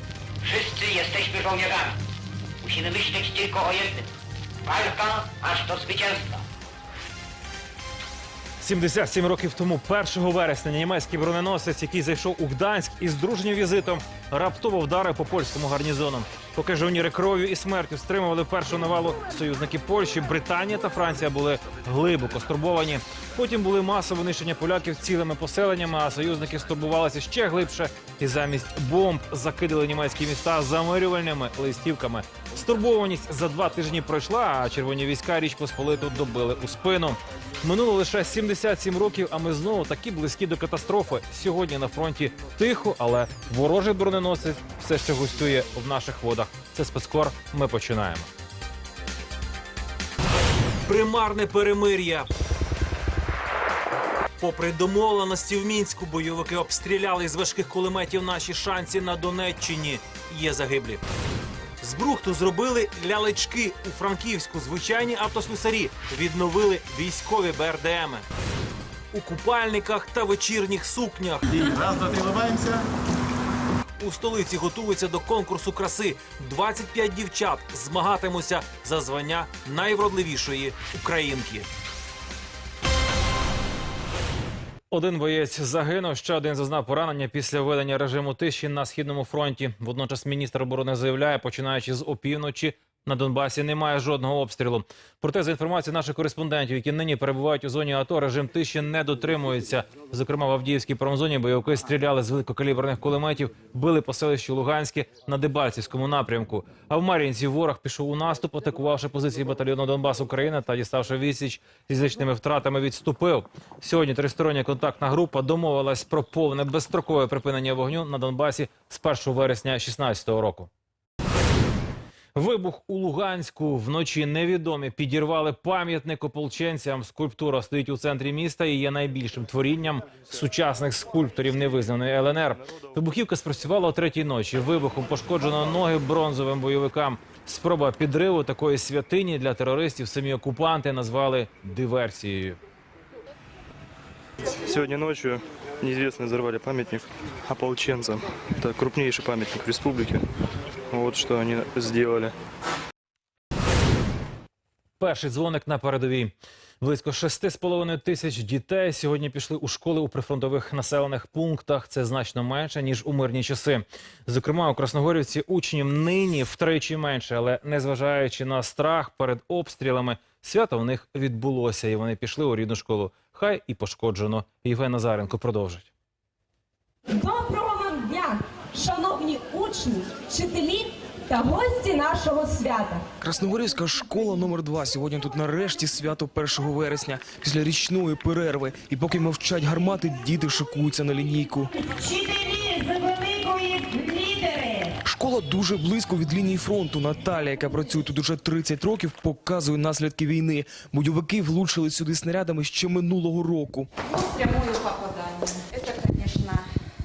Wszyscy jesteśmy żołnierzami. Musimy myśleć tylko o jednym. Walka aż do zwycięstwa. 77 років тому, 1 вересня, німецький броненосець, який зайшов у Гданськ із дружнім візитом, раптово вдарив по польському гарнізону. Поки жовніри кров'ю і смертю стримували першу навалу, союзники Польщі, Британія та Франція були глибоко стурбовані. Потім були масове винищення поляків цілими поселеннями, а союзники стурбувалися ще глибше і замість бомб закидали німецькі міста замирювальними листівками. Стурбованість за два тижні пройшла, а червоні війська річ Посполиту добили у спину. Минуло лише 77 років, а ми знову такі близькі до катастрофи. Сьогодні на фронті тихо, але ворожий броненосець все ще гостює в наших водах. Це спецкор. Ми починаємо. Примарне перемир'я. Попри домовленості в мінську, бойовики обстріляли з важких кулеметів наші шанси на Донеччині. Є загиблі. З брухту зробили лялечки у Франківську. Звичайні автослюсарі відновили військові БРДМи. У купальниках та вечірніх сукнях Раз, два, три, улыбаемся. у столиці готуються до конкурсу краси. 25 дівчат змагатимуться за звання найвродливішої українки. Один боєць загинув, ще один зазнав поранення після введення режиму тиші на східному фронті. Водночас міністр оборони заявляє, починаючи з опівночі. На Донбасі немає жодного обстрілу. Проте, за інформацією наших кореспондентів, які нині перебувають у зоні АТО, режим тиші не дотримується. Зокрема, в Авдіївській промзоні бойовики стріляли з великокаліберних кулеметів, били по селищу Луганське на Дебальцівському напрямку. А в Мар'їнці ворог пішов у наступ, атакувавши позиції батальйону Донбас Україна та діставши відсіч зі значними втратами, відступив. Сьогодні тристороння контактна група домовилась про повне безстрокове припинення вогню на Донбасі з 1 вересня 2016 року. Вибух у Луганську вночі невідомі підірвали пам'ятник ополченцям. Скульптура стоїть у центрі міста і є найбільшим творінням сучасних скульпторів невизнаної ЛНР. Вибухівка спрацювала о третій ночі. Вибухом пошкоджено ноги бронзовим бойовикам. Спроба підриву такої святині для терористів самі окупанти назвали диверсією. Сегодня ночью неизвестные взорвали памятник ополченцам. Это крупнейший памятник в республике. Вот что они сделали. Перший дзвоник на передовій. Близько 6,5 тисяч дітей сьогодні пішли у школи у прифронтових населених пунктах. Це значно менше ніж у мирні часи. Зокрема, у Красногорівці учнів нині втричі менше, але незважаючи на страх перед обстрілами, свято в них відбулося, і вони пішли у рідну школу. Хай і пошкоджено. Євген Назаренко продовжить. Доброго шановні учні, вчителі та гості нашого свята. Красногорівська школа номер 2 Сьогодні тут нарешті свято 1 вересня. Після річної перерви. І поки мовчать гармати, діти шикуються на лінійку. Вчителі з великої літери. Школа дуже близько від лінії фронту. Наталя, яка працює тут уже 30 років, показує наслідки війни. Бойовики влучили сюди снарядами ще минулого року. попадание. Это, конечно,